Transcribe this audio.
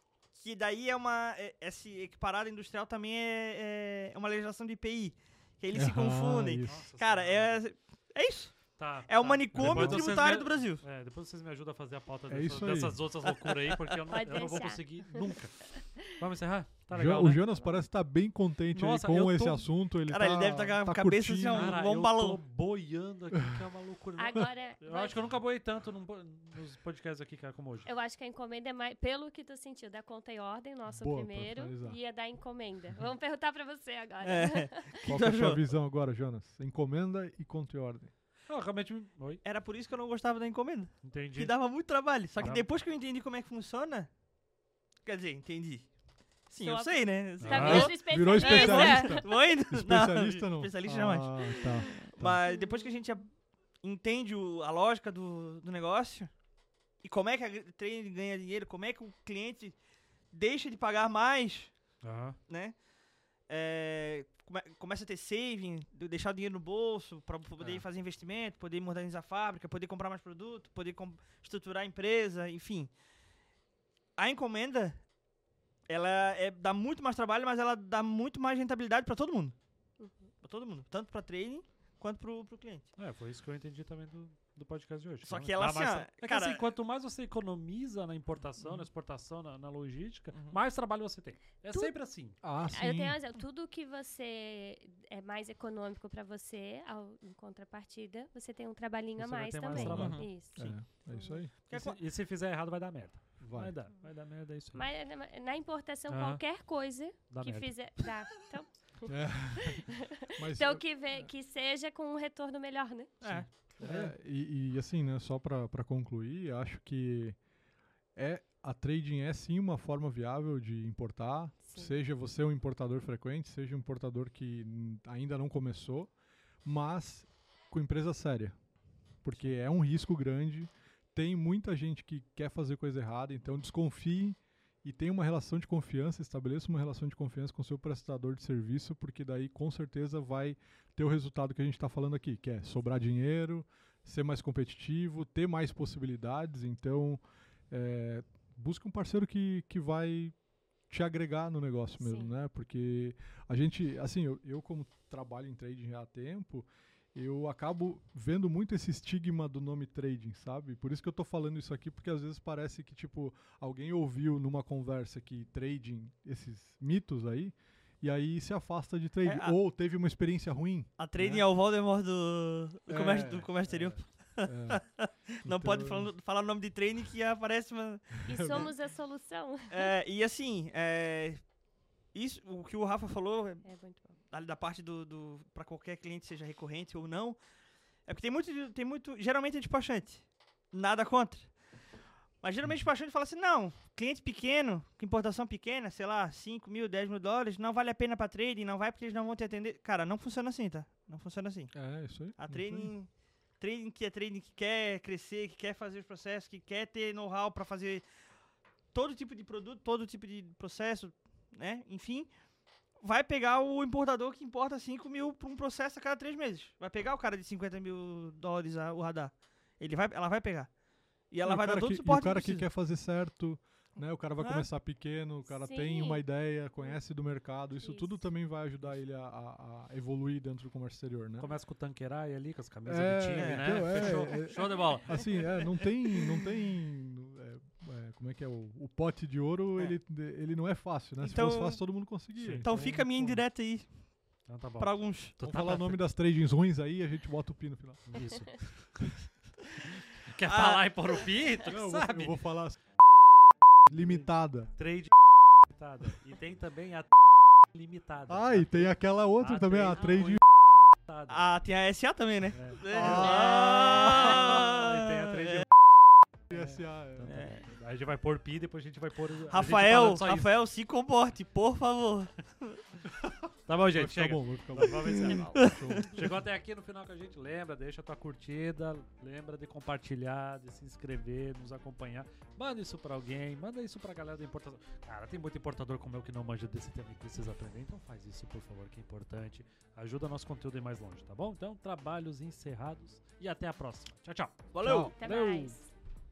Que daí é uma. é- Esse equiparado industrial também é, é uma legislação de IPI. Que eles se Ah, confundem. isso. Cara, é. É isso. Tá, É o tá. manicômio Depois tributário me- do Brasil. É, depois vocês me ajudam a fazer a pauta É dessa- isso aí. dessas outras loucuras aí, porque eu não, eu não vou conseguir nunca. Vamos encerrar? Tá Jo- legal, o né? Jonas parece estar bem contente aí Nossa, com esse tô- assunto. Ele Cara, tá, ele deve estar com a tá cabeça assim, Cara, Bom eu balão. tô boiando aqui, que é uma loucura. Agora. Eu acho que eu nunca boiei tanto num nos podcasts aqui, cara, como hoje. Eu acho que a encomenda é mais. Pelo que tu sentiu, da conta e ordem, nosso Boa, primeiro, finalizar. ia dar encomenda. Vamos perguntar pra você agora. É. Qual tu que é a sua visão agora, Jonas? Encomenda e conta e ordem. Ah, realmente. me- Oi, Era por isso que eu não gostava da encomenda. entendi. Que dava muito trabalho. Só que Ah. depois que eu entendi como é que funciona. Quer dizer, entendi. Sim, Sou eu a- sei, né? Tá Ah. virando É, Virou especialista. especialista? Vou indo. Especialista não? Especialista jamais. Ah, tá. Mas depois que a gente entende o- a lógica do, do negócio e como é que a trade ganha dinheiro, como é que o cliente deixa de pagar mais Aham. né? É, come- começa a ter saving, de- deixar o dinheiro no bolso para poder É. fazer investimento, poder modernizar a fábrica, poder comprar mais produto, poder com- estruturar a empresa, enfim. A encomenda, ela é, dá muito mais trabalho, mas ela dá muito mais rentabilidade para todo mundo. Uhum. Para todo mundo, tanto para trading quanto pro, pro cliente. É, foi isso que eu entendi também do, do podcast de hoje. Só Então, que ela, assim, mais é que cara- assim, quanto mais você economiza na importação, na exportação, na, na logística, Uhum. mais trabalho você tem. É Tu- sempre assim. Ah, Aí Eu sim. tenho um exemplo. Tudo que você é mais econômico para você, ao, em contrapartida, você tem um trabalhinho Você a vai mais ter mais também. trabalho. Isso. É, é isso aí. E se, e se fizer errado, vai dar merda. Vai, Vai. dar. Vai dar merda, é isso aí. Mas na- na importação, qualquer coisa Dá que merda. fizer. Dá. Então, É. Mas então que, vê, que seja com um retorno melhor, né? É. É, e, e, assim, né, só para concluir, acho que é a trading é sim uma forma viável de importar, Sim. seja você um importador frequente, seja um importador que ainda não começou, mas com empresa séria. Porque é um risco grande, tem muita gente que quer fazer coisa errada, então desconfie e tenha uma relação de confiança, estabeleça uma relação de confiança com o seu prestador de serviço, porque daí com certeza vai ter o resultado que a gente está falando aqui, que é sobrar dinheiro, ser mais competitivo, ter mais possibilidades. Então, é, busque um parceiro que, que vai te agregar no negócio mesmo, Sim. né? Porque a gente, assim, eu, eu como trabalho em trading já há tempo, eu acabo vendo muito esse estigma do nome trading, sabe? Por isso que eu tô falando isso aqui, porque às vezes parece que, tipo, alguém ouviu numa conversa que trading, esses mitos aí, e aí se afasta de trading. É, a- Ou teve uma experiência ruim. A trading Né? é o Voldemort do, do É, comércio, do comércio exterior. É. Não pode Então, falar, falar o nome de trading que aparece uma... E somos a solução. É, e assim, é, isso, o que o Rafa falou, é, Da parte do, do para qualquer cliente, seja recorrente ou não, é porque tem muito, tem muito, geralmente é despachante, nada contra. Mas geralmente o despachante fala assim, não, cliente pequeno, importação pequena, sei lá, 5 mil, 10 mil dólares, não vale a pena para trading, não vai porque eles não vão te atender. Cara, não funciona assim, tá? Não funciona assim. É, isso aí. A trading, trading que é trading que quer crescer, que quer fazer os processos, que quer ter know-how para fazer todo tipo de produto, todo tipo de processo, né? Enfim, vai pegar o importador que importa 5 mil para um processo a cada três meses. Vai pegar o cara de 50 mil dólares a- o radar. Ele vai, ela vai pegar. E ela E o vai dar todo o que, e suporte o cara que precisa. quer fazer certo, né? O cara vai É. começar pequeno, o cara tem Sim. uma ideia, conhece do mercado, isso, tudo Isso. também vai ajudar ele a, a- a evoluir dentro do comércio exterior, né? Começa com o Tanqueray ali, com as camisas É, de time, né? então, é, Fechou. é- Show de bola. Assim, é, não tem, não tem, como é que é o, o pote de ouro, É. ele, ele não é fácil, né? Então- Se fosse fácil todo mundo conseguia. Sim. Então fica a minha indireta aí Então tá bom. para alguns. Tu Vamos tá falar o pra- nome das tradings ruins aí e a gente bota o pi no final. Isso. Quer Ah. falar em pôr o pi? Tu Não, eu vou- sabe. eu vou falar limitada. Trade limitada. E tem também a limitada. Ah, e tem aquela outra A também, a trade trade limitada. Ah, tem a SA também, né? É. É. Ah, e tem a trade É. SA. A gente vai pôr pi, depois a gente vai pôr. Rafael, só isso. Rafael, se comporte, por favor. Tá bom, gente, chega. bom, bom. Chegou até aqui no final que a gente lembra, deixa a tua curtida, lembra de compartilhar, de se inscrever, nos acompanhar. Manda isso pra alguém, manda isso pra galera da importação. Cara, tem muito importador como eu que não manja desse tema e precisa aprender, então faz isso, por favor, que é importante. Ajuda nosso conteúdo a ir mais longe, tá bom? Então, trabalhos encerrados e até a próxima. Tchau, tchau. Valeu. Tchau. Até Valeu. mais.